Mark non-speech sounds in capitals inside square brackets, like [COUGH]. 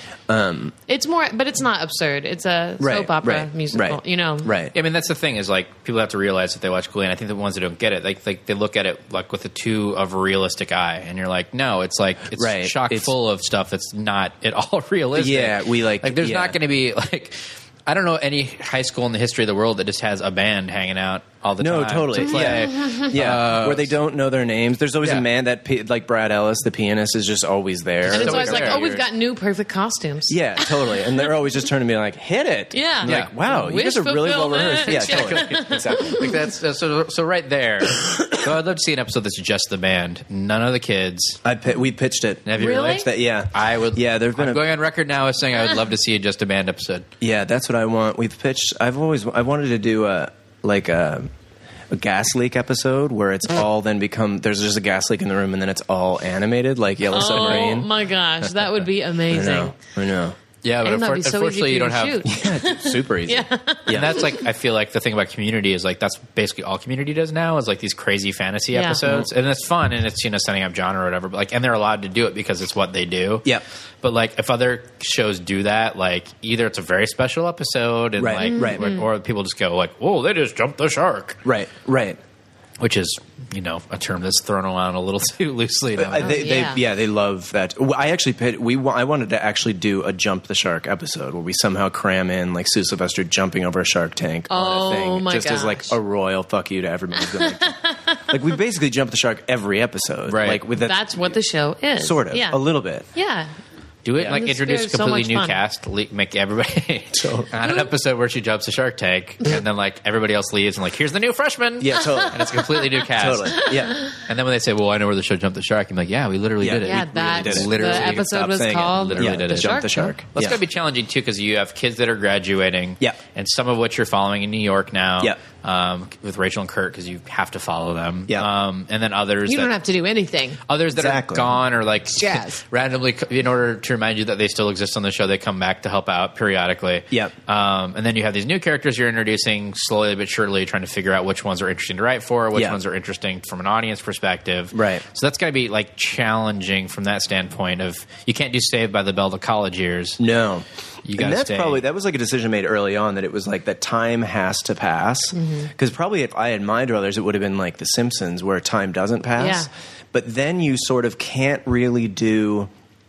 It's more, but it's not absurd. It's a soap opera musical. You know. right? I mean, that's the thing is like people have to realize if they watch Glee, and I think the ones that don't get it, like like they look at it like with a too of a realistic eye, and you're like, no, it's like it's Right. chock It's- full of stuff that's not at all [LAUGHS] realistic. Yeah, we, like- like there's yeah. not going to be like. I don't know any high school in the history of the world that just has a band hanging out all the No, time. totally. to play. [LAUGHS] Yeah, yeah. Uh, where they don't know their names. There's always Yeah. a man that pi- like Brad Ellis, the pianist, is just always [LAUGHS] there. And it's So always it's like, there. oh, we've got new perfect costumes. yeah, totally. And they're always just turning to me like, hit it. Yeah. And Yeah. Like, wow, you Wish guys are really well rehearsed. Yeah, fulfillment. [LAUGHS] totally. exactly. Like [LAUGHS] that's uh, so. So right there. so I'd love to see an episode that's just the band, none of the kids. I pi- we pitched it. Have you really? Pitched that, yeah. I would. Yeah, there've been I'm a- going on record now as saying I would love to see a just a band episode. Yeah, that's what I want. We've pitched. I've always I wanted to do a like a, a gas leak episode where it's Mm. all then become there's just a gas leak in the room and then it's all animated like Yellow Oh Submarine. [LAUGHS] my gosh, that would be I amazing. know. I know. Yeah, but And that'd be unfor- so easy for unfortunately, you to don't have. [LAUGHS] shoot. Super easy. And that's like I feel like the thing about Community is like that's basically all Community does now is like these crazy fantasy Yeah. episodes, and it's fun and it's you know setting up genre or whatever. But like, and they're allowed to do it because it's what they do. Yep. But like, if other shows do that, like either it's a very special episode, and Right, like, right. or, or people just go like, "Whoa, they just jumped the shark," Right. Right. which is you know a term that's thrown around a little [LAUGHS] too loosely. I- Now. Uh, they, Oh, yeah. They, yeah, they love that. W- I actually pit, we wa- I wanted to actually do a jump the shark episode where we somehow cram in like Sue Sylvester jumping over a shark tank on Oh, a thing, my just as like gosh. a royal fuck you to everybody. who's [LAUGHS] been, like, like we basically jump the shark every episode, Right. Like with that That's what the show is. sort of Yeah. a little bit. Yeah. Do it like It's- introduce a it's so completely much new fun. cast, le- make everybody [LAUGHS] on an episode where she jumps a shark tank, and then like everybody else leaves, and like here's the new freshman. Yeah, and [LAUGHS] totally, it's a completely [LAUGHS] new cast. totally. Yeah, And then when they say, "Well, I know where the show jumped the shark," I'm like, "Yeah, we literally Yeah. did it. Yeah, We that did it. Literally, the you can episode stop was saying it. called Literally yeah. did it. jump the shark. Well, it's Yeah. going to be challenging too because you have kids that are graduating, Yeah. and some of which are following in New York now, Yeah. um, with Rachel and Kurt because you have to follow them, Yeah. um, and then others You that, don't have to do anything. others that Exactly. are gone or like [LAUGHS] Yes. randomly co- in order to remind you that they still exist on the show they come back to help out periodically Yep. um, and then you have these new characters you're introducing slowly but surely trying to figure out which ones are interesting to write for which Yeah. ones are interesting from an audience perspective Right. so that's going to be like challenging from that standpoint of you can't do saved by the bell the college years no. You and gotta that's stay. probably that was like a decision made early on that it was like that time has to pass Mm-hmm. because probably if I had my druthers it would have been like The Simpsons where time doesn't pass, Yeah. but then you sort of can't really do